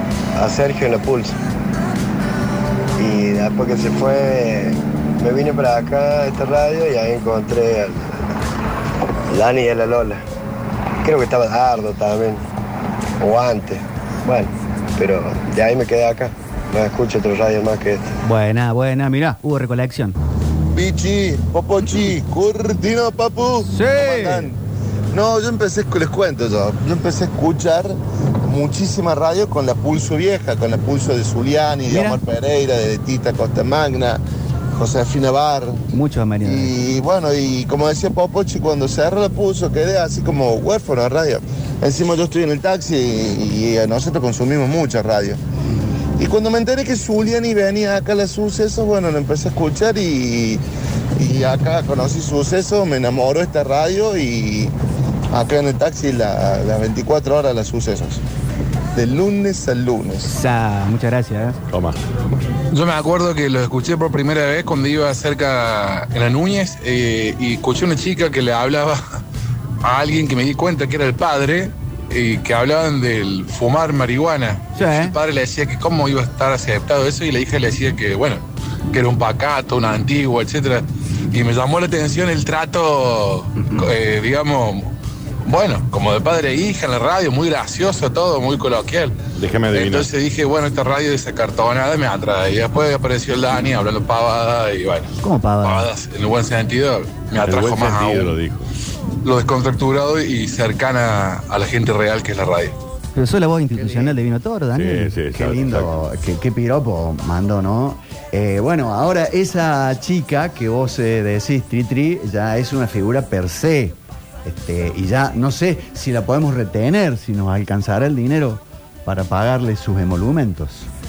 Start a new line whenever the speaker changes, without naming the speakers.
a Sergio en la Pulsa. Y después que se fue, me vine para acá a esta radio y ahí encontré al Lani y a la Lola. Creo que estaba Dardo también, o antes. Bueno, pero de ahí me quedé acá. No escucho otros radios más que este.
Buena, buena, mirá, hubo recolección.
Pichi, Popochi, Curtino, Papu.
Sí.
¿Cómo andan? No, yo empecé, les cuento yo, yo empecé a escuchar muchísima radio con la Pulso Vieja, con la Pulso de Zuliani, de
Mira.
Omar Pereira, de Tita Costa Magna, Josefina Bar.
Muchos amarillos.
Y bueno, y como decía Popochi, cuando cerró la Pulso quedé así como huérfano de radio. Encima yo estoy en el taxi y, y nosotros consumimos mucha radio. Y cuando me enteré que Zuliani venía acá a los sucesos, bueno, lo empecé a escuchar y, y acá conocí sucesos, me enamoró esta radio y acá en el taxi la- las 24 horas las sucesos. De lunes a lunes.
Sa, muchas gracias.
Toma.
Yo me acuerdo que lo escuché por primera vez cuando iba cerca en la Núñez eh, y escuché una chica que le hablaba a alguien que me di cuenta que era el padre y que hablaban del fumar marihuana.
Sí.
El padre le decía que cómo iba a estar aceptado eso y la hija le decía que, bueno, que era un pacato, una antigua, etcétera. Y me llamó la atención el trato, eh, digamos, bueno, como de padre e hija en la radio, muy gracioso todo, muy coloquial.
Déjame adivinar.
Entonces dije, bueno, esta radio desacartonada me atrae. Y después apareció el Dani hablando pavada y bueno.
¿Cómo pavada?
Pavadas, en el buen sentido, me
En el
atrajo
buen
más
sentido
aún.
lo dijo.
Lo descontracturado y cercana a la gente real que es la radio.
Pero sos la voz institucional de Vino Toro, Daniel.
Sí, sí,
Qué lindo, qué, qué piropo mandó, ¿no? Eh, bueno, ahora esa chica que vos eh, decís, Tri Tri, ya es una figura per se. Este, y ya no sé si la podemos retener, si nos alcanzará el dinero para pagarle sus emolumentos.